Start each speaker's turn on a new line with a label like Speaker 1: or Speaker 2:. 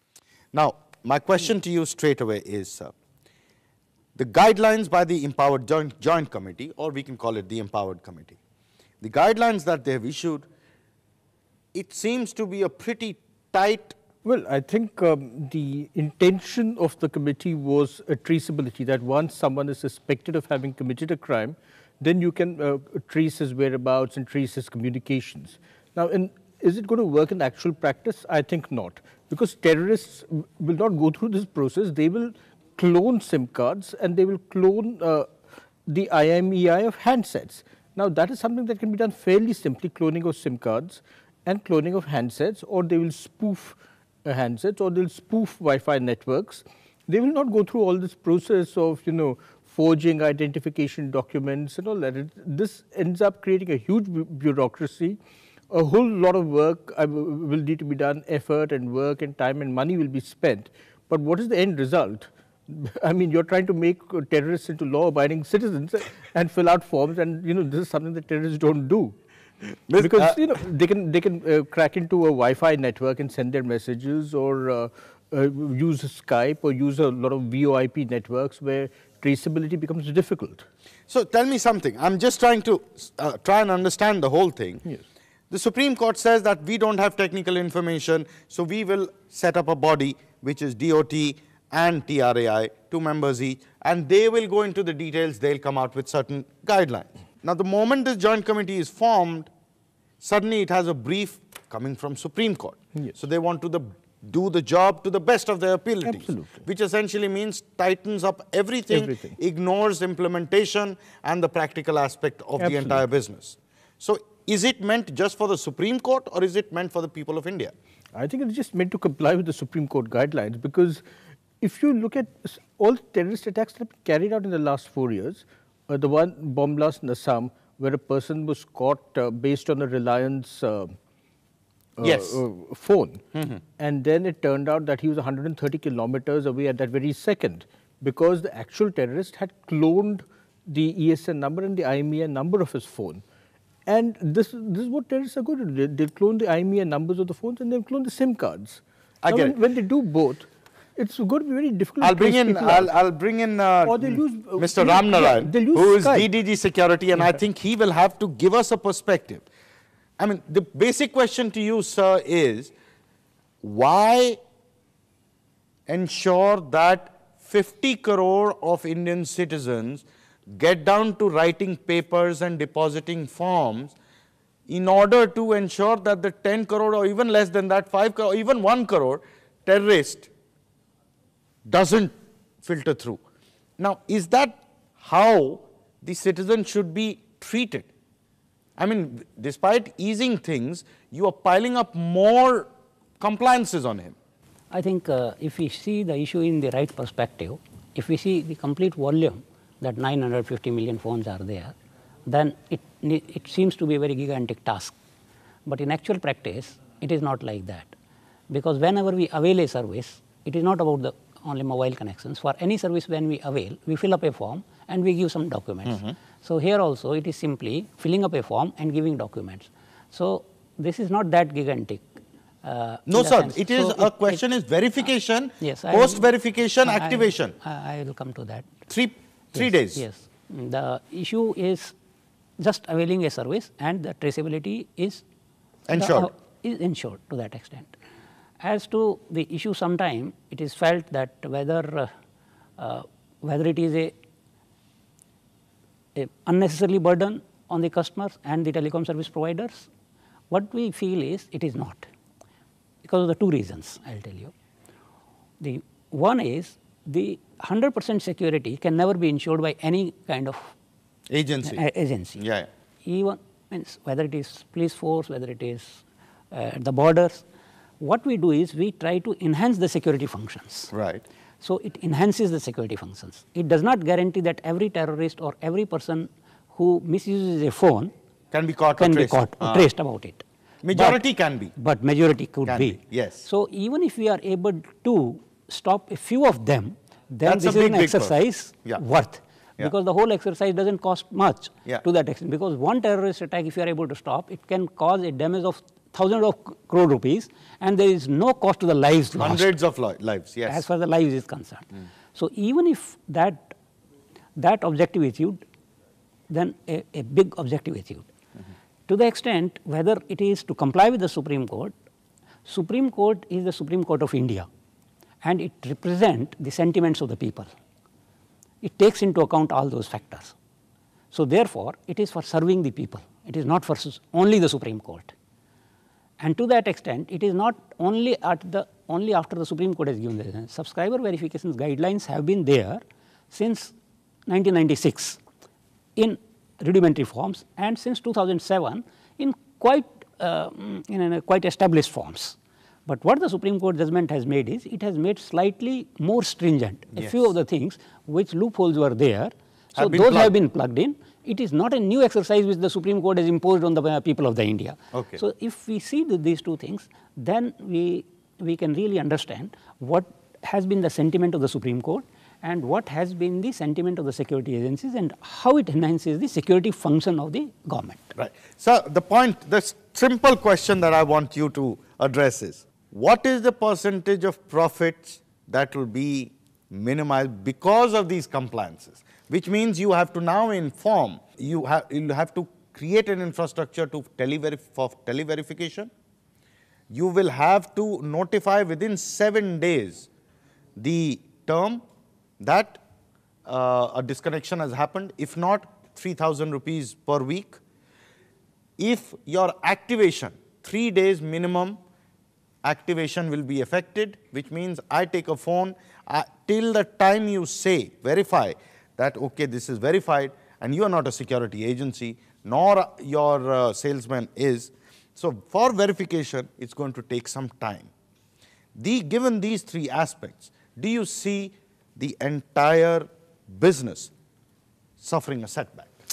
Speaker 1: Now, my question to you straight away is, uh, the guidelines by the Empowered Joint, Joint Committee, or we can call it the Empowered Committee, the guidelines that they have issued, it seems to be a pretty tight
Speaker 2: well, I think um, the intention of the committee was a traceability that once someone is suspected of having committed a crime, then you can uh, trace his whereabouts and trace his communications. Now, in, is it going to work in actual practice? I think not, because terrorists will not go through this process. They will clone SIM cards and they will clone uh, the IMEI of handsets. Now, that is something that can be done fairly simply, cloning of SIM cards and cloning of handsets, or they will spoof Uh, handsets or they'll spoof Wi-Fi networks. They will not go through all this process of, you know, forging identification documents and all that. It, this ends up creating a huge bu bureaucracy. A whole lot of work uh, will need to be done, effort and work and time and money will be spent. But what is the end result? I mean, you're trying to make uh, terrorists into law-abiding citizens uh, and fill out forms, and you know this is something that terrorists don't do. Because
Speaker 1: uh,
Speaker 2: you know they can they can uh, crack into a Wi-Fi network and send their messages, or uh, uh, use Skype, or use a lot of VoIP networks where traceability becomes difficult.
Speaker 1: So tell me something. I'm just trying to uh, try and understand the whole thing.
Speaker 2: Yes.
Speaker 1: The Supreme Court says that we don't have technical information, so we will set up a body which is DOT and TRAI, two members each, and they will go into the details. They'll come out with certain guidelines. Now, the moment this joint committee is formed, suddenly it has a brief coming from Supreme Court.
Speaker 2: Yes.
Speaker 1: So they want to the, do the job to the best of their abilities,
Speaker 2: Absolutely.
Speaker 1: which essentially means tightens up everything,
Speaker 2: Everything.
Speaker 1: ignores implementation and the practical aspect of the entire business. So is it meant just for the Supreme Court or is it meant for the people of India?
Speaker 2: I think it's just meant to comply with the Supreme Court guidelines because if you look at all the terrorist attacks that have been carried out in the last four years, uh, the one bomb blast in Assam where a person was caught uh, based on a Reliance uh, uh,
Speaker 1: Yes.
Speaker 2: uh, phone, and then it turned out that he was 130 kilometers away at that very second because the actual terrorist had cloned the ESN number and the IMEI number of his phone. And this, this is what terrorists are going to do. They, they clone the IMEI numbers of the phones and they clone the SIM cards. Now, when, when they do both, it's going to be very difficult.
Speaker 1: I'll bring in I'll. I'll bring in uh,
Speaker 2: Or they'll use, uh,
Speaker 1: Mr.
Speaker 2: yeah,
Speaker 1: Ram
Speaker 2: yeah,
Speaker 1: Narayan,
Speaker 2: they'll use
Speaker 1: who is
Speaker 2: Skype.
Speaker 1: DDG Security, and I think he will have to give us a perspective. I mean, the basic question to you, sir, is why ensure that 50 crore of Indian citizens get down to writing papers and depositing forms in order to ensure that the 10 crore or even less than that, 5 crore, even 1 crore terrorist doesn't filter through. Now, is that how the citizen should be treated? I mean, despite easing things, you are piling up more compliances on him.
Speaker 3: I think uh, if we see the issue in the right perspective, if we see the complete volume that 950 million phones are there, then it, it seems to be a very gigantic task. But in actual practice, it is not like that. Because whenever we avail a service, it is not about the only mobile connections. For any service when we avail, we fill up a form and we give some documents. So here also it is simply filling up a form and giving documents. So this is not that gigantic. Uh,
Speaker 1: No, sir,
Speaker 3: sense.
Speaker 1: it is
Speaker 3: So
Speaker 1: a
Speaker 3: it-
Speaker 1: question
Speaker 3: it-
Speaker 1: is verification,
Speaker 3: Yes.
Speaker 1: Post verification,
Speaker 3: I-
Speaker 1: activation.
Speaker 3: I, I will come to that.
Speaker 1: Three, three
Speaker 3: Yes,
Speaker 1: days.
Speaker 3: Yes. The issue is just availing a service and the traceability is the- uh, is ensured to that extent. As to the issue, sometime it is felt that whether uh, uh, whether it is a, a unnecessarily burden on the customers and the telecom service providers, what we feel is it is not because of the two reasons I will tell you. The one is the 100 percent security can never be ensured by any kind of
Speaker 1: Agency.
Speaker 3: agency.
Speaker 1: Yeah, yeah.
Speaker 3: Even means whether it is police force, whether it is uh, the borders, what we do is we try to enhance the security functions.
Speaker 1: Right.
Speaker 3: So it enhances the security functions. It does not guarantee that every terrorist or every person who misuses a phone
Speaker 1: Can be caught or
Speaker 3: can be
Speaker 1: traced.
Speaker 3: caught or
Speaker 1: Ah.
Speaker 3: traced about it.
Speaker 1: Majority
Speaker 3: But-
Speaker 1: can be.
Speaker 3: But majority could be.
Speaker 1: be, yes.
Speaker 3: So even if we are able to stop a few of them, then
Speaker 1: That's
Speaker 3: this is
Speaker 1: big,
Speaker 3: an exercise
Speaker 1: Yeah.
Speaker 3: worth.
Speaker 1: Yeah.
Speaker 3: Because the whole exercise doesn't cost much
Speaker 1: Yeah.
Speaker 3: to that extent. Because one terrorist attack, if you are able to stop, it can cause a damage of thousands of crore rupees, and there is no cost to the lives lost
Speaker 1: Hundreds of lives, yes.
Speaker 3: as far as the lives is concerned. Hmm. So even if that that objective is achieved, then a, a big objective is achieved. Mm-hmm. To the extent whether it is to comply with the Supreme Court, Supreme Court is the Supreme Court of India, and it represents the sentiments of the people. It takes into account all those factors. So therefore, it is for serving the people. It is not for only the Supreme Court. And to that extent, it is not only at the only after the Supreme Court has given the subscriber verifications guidelines have been there since 1996 in rudimentary forms and since 2007 in quite uh, in a quite established forms. But what the Supreme Court judgment has made is it has made slightly more stringent a few of the things which loopholes were there. So those have been plugged in. It is not a new exercise which the Supreme Court has imposed on the uh, people of the India.
Speaker 1: Okay.
Speaker 3: So if we see the, these two things, then we we can really understand what has been the sentiment of the Supreme Court and what has been the sentiment of the security agencies and how it enhances the security function of the government.
Speaker 1: Right. So the point, the simple question that I want you to address is, what is the percentage of profits that will be minimized because of these compliances? Which means you have to now inform, you have, you have to create an infrastructure to televerif for televerification. You will have to notify within seven days the term that uh, a disconnection has happened. If not, 3,000 rupees per week. If your activation, three days minimum activation will be affected, which means I take a phone uh, till the time you say, verify that, okay, this is verified and you are not a security agency, nor your uh, salesman is. So for verification, it's going to take some time. The, given these three aspects, do you see the entire business suffering a setback?